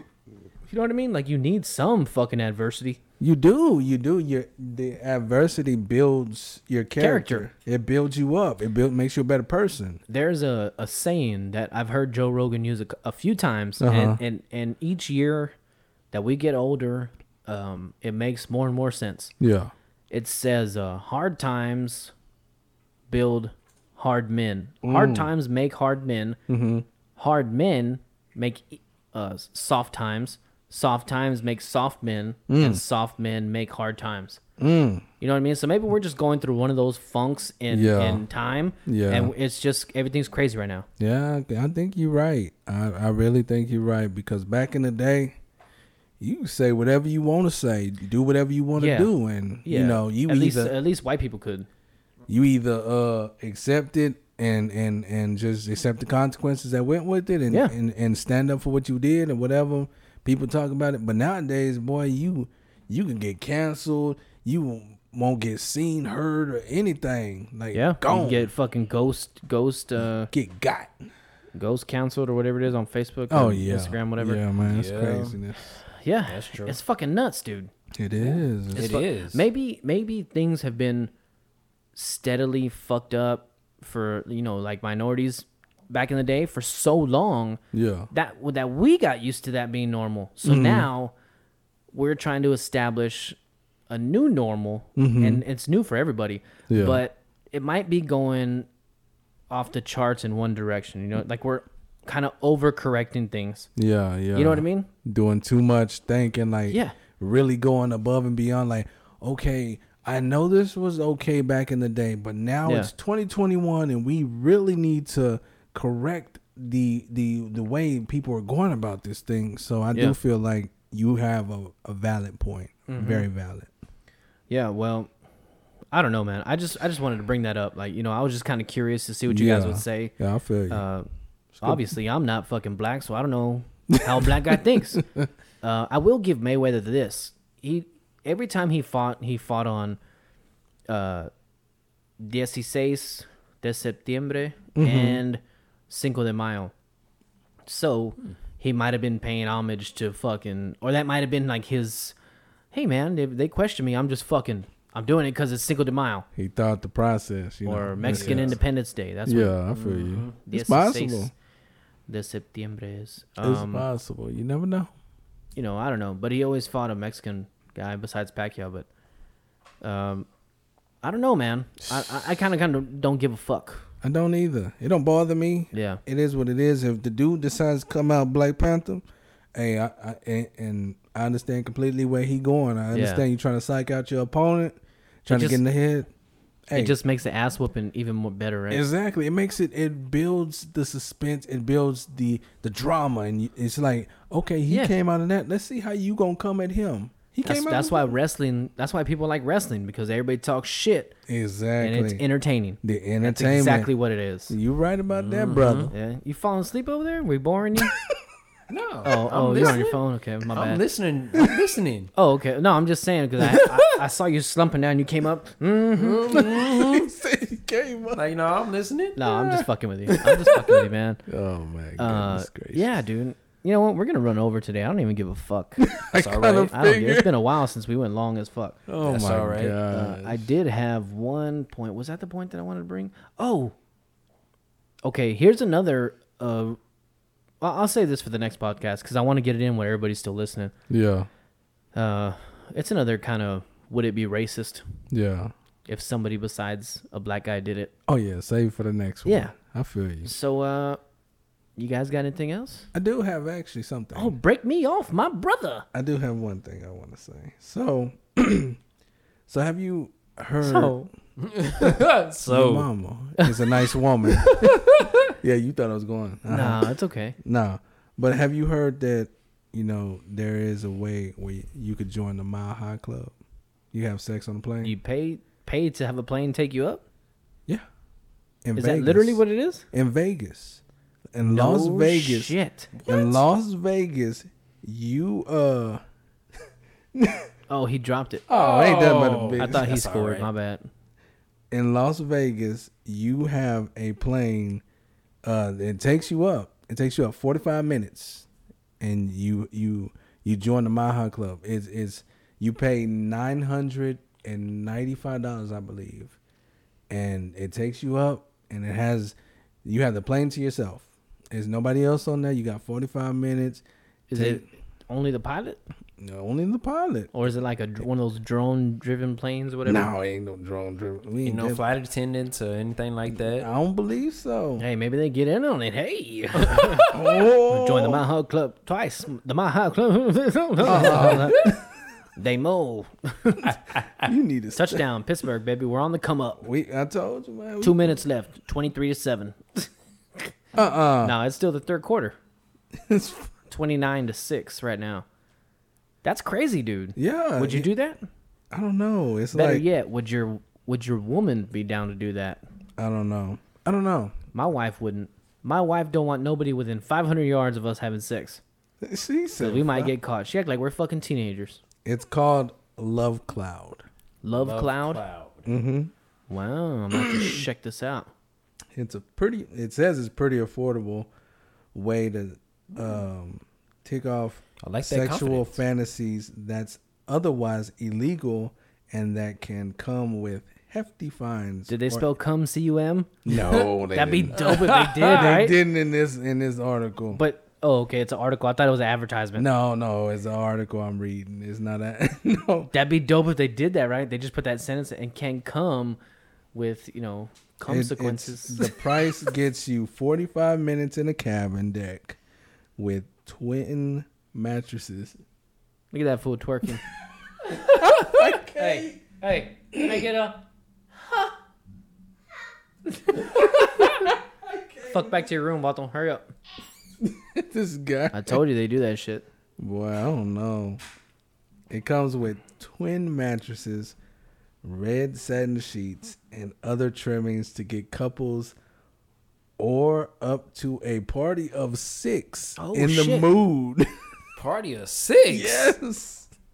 you know what I mean. Like you need some fucking adversity. You do. You do. Your the adversity builds your character. Character. It builds you up. It build makes you a better person. there's a, a saying that I've heard Joe Rogan use a, c- a few times, and, and and each year that we get older, um, it makes more and more sense. Yeah. It says, uh, "Hard times build hard men. Mm. Hard times make hard men. Mm-hmm. Hard men make e- uh, soft times. Soft times make soft men, Mm. and soft men make hard times." You know what I mean? So maybe we're just going through one of those funks in Yeah. in time, Yeah. and it's just everything's crazy right now. Yeah. I- I think you're right. I I really think you're right because back in the day. You can say whatever you want to say, do whatever you want to Yeah. do, and you know you at least either at least white people could. you either uh accept it and and and just accept the consequences that went with it and Yeah. and, and stand up for what you did and whatever people talk about it but nowadays boy you you can get canceled you won't get seen heard or anything like Yeah, you gone can get fucking ghost ghost uh get got ghost counseled or whatever it is on Facebook. oh or yeah Instagram, whatever. yeah Yeah, man it's Yeah. craziness that's true. It's fucking nuts, dude. it is It Fu- is. Maybe maybe things have been steadily fucked up for you know like minorities back in the day for so long yeah Mm-hmm. that that we got used to that being normal. So now we're trying to establish a new normal, and it's new for everybody. Mm-hmm. Yeah. But it might be going off the charts in one direction. You know, like we're kind of overcorrecting things. yeah yeah You know what I mean? doing too much thinking like Yeah. really going above and beyond like okay i know this was okay back in the day but now Yeah. it's 2021 and we really need to correct the the the way people are going about this thing so i Yeah. Mm-hmm. do feel like you have a, a valid point very valid Yeah. Well, I don't know, man. I just I just wanted to bring that up. Like, you know, I was just kind of curious to see what you guys Yeah. would say. yeah i feel you Uh, obviously, I'm not fucking black, so I don't know how a black guy thinks. Uh, I will give Mayweather this. He every time he fought, he fought on uh, 16 de septiembre and Cinco de Mayo. So he might have been paying homage to fucking, or that might have been like his. Hey man, they, they question me. I'm just fucking. I'm doing it because it's Cinco de Mayo He thought the process, you or know. Mexican Yeah. Independence Day. That's what Yeah, I feel Mm-hmm. you. 16 It's possible. de septiembre is. It's Um, possible. You never know. you know, I don't know, but he always fought a Mexican guy besides Pacquiao. But um, I don't know, man. I I- I kind of kind of don't give a fuck. I don't either. It don't bother me. Yeah. It is what it is. If the dude decides to come out Black Panther, hey, I, I and, and I understand completely where he going. I understand you trying to psych out your opponent, trying just- to get in the head. Hey, It just makes the ass whooping even more better, right? Exactly. It makes it. It builds the suspense. It builds the the drama, and you- it's like, okay, he Yeah. came out of that. Let's see how you gonna come at him. He That's, came out. that's of- why wrestling. That's why people like wrestling because everybody talks shit Exactly. and it's entertaining. the That's entertainment. exactly Mm-hmm. what it is. You right about that, brother. Yeah, you falling asleep over there? We boring you? No. Oh, I'm oh, you're on listening. your phone. Okay, my I'm bad. listening. I'm listening. oh, okay. No, I'm just saying because I, I, I saw you slumping down. You came up. He said he came up. Like, you know, I'm listening. No, I'm just fucking with you. I'm just fucking with you, man. Oh my Uh, goodness gracious. yeah, dude. You know what? We're gonna run over today. I don't even give a fuck. It's all right. I don't give. It's been a while since we went long as fuck. Oh That's my all right. god. Uh, I did have one point. Was that the point that I wanted to bring? Oh, okay. Here's another. Uh, I- I'll say this for the next podcast because I want to get it in where everybody's still listening. yeah. Uh, it's another kind of. Would it be racist Yeah. if somebody besides a black guy did it? Oh yeah. Save for the next one. Yeah. I feel you. So, uh, you guys got anything else? I do have actually something. Oh, break me off, my brother. I do have one thing I want to say. So, so have you heard? So, Your so, mama is a nice woman. yeah, you thought I was going. uh nah, it's okay. Nah. But have you heard that, you know, there is a way where you could join the Mile High Club? You have sex on the plane? You pay pay to have a plane take you up. yeah. In Is that literally what it is? In Vegas. In Las No Vegas. Shit. In Las Vegas, you, uh. Oh, he dropped it. Oh, ain't that about a I bitch. thought he That's all scored. right. My bad. in Las Vegas, you have a plane. Uh, it takes you up. It takes you up 45 minutes, and you you you join the Maha Club. It's it's you pay nine hundred and ninety five dollars, I believe, and it takes you up, and it has you have the plane to yourself. There's nobody else on there. You got 45 minutes. Is Take- it only the pilot, only the pilot? or is it like a dr- one of those drone-driven planes or whatever? No, ain't no drone driven. We you ain't know, def- flight attendants or anything like that. I don't believe so. Hey, maybe they get in on it. Hey, Oh. join the My High Club twice. The My High Club. they mole. you need to touch. Touchdown, Pittsburgh, baby. We're on the come up. We, I told you, man. we Two minutes left. Twenty-three to seven. Uh-uh. No, it's still the third quarter. Twenty-nine to six right now. That's crazy, dude. Yeah. Would you do that? I don't know. It's Better like yet, would your would your woman be down to do that? I don't know. I don't know. My wife wouldn't. My wife don't want nobody within 500 yards of us having sex. She said 'Cause We might get caught. She act like we're fucking teenagers. It's called Love Cloud. Love, Love cloud. cloud. Wow, I'm about to check this out. It's a pretty. It says it's pretty affordable way to um, tick off I like that sexual confidence. fantasies that's otherwise illegal and that can come with hefty fines. Did they or- spell cum C U M? No, they That'd be didn't. dope if they did, right? They didn't in this in this article. But oh, okay, it's an article. I thought it was an advertisement. no, no, it's an article I'm reading. It's not that. no, That'd be dope if they did that, right? They just put that sentence and can come with you know It- it's- consequences. the price gets you 45 minutes in a cabin deck with twin mattresses. Look at that fool twerking. okay. Hey, hey, hey, get up. Fuck back to your room, Waddle. Hurry up. this guy. I told you they do that shit. Boy, I don't know. It comes with twin mattresses, red satin sheets, and other trimmings to get couples or up to a party of six Oh, in the shit. mood. Party of six. yes.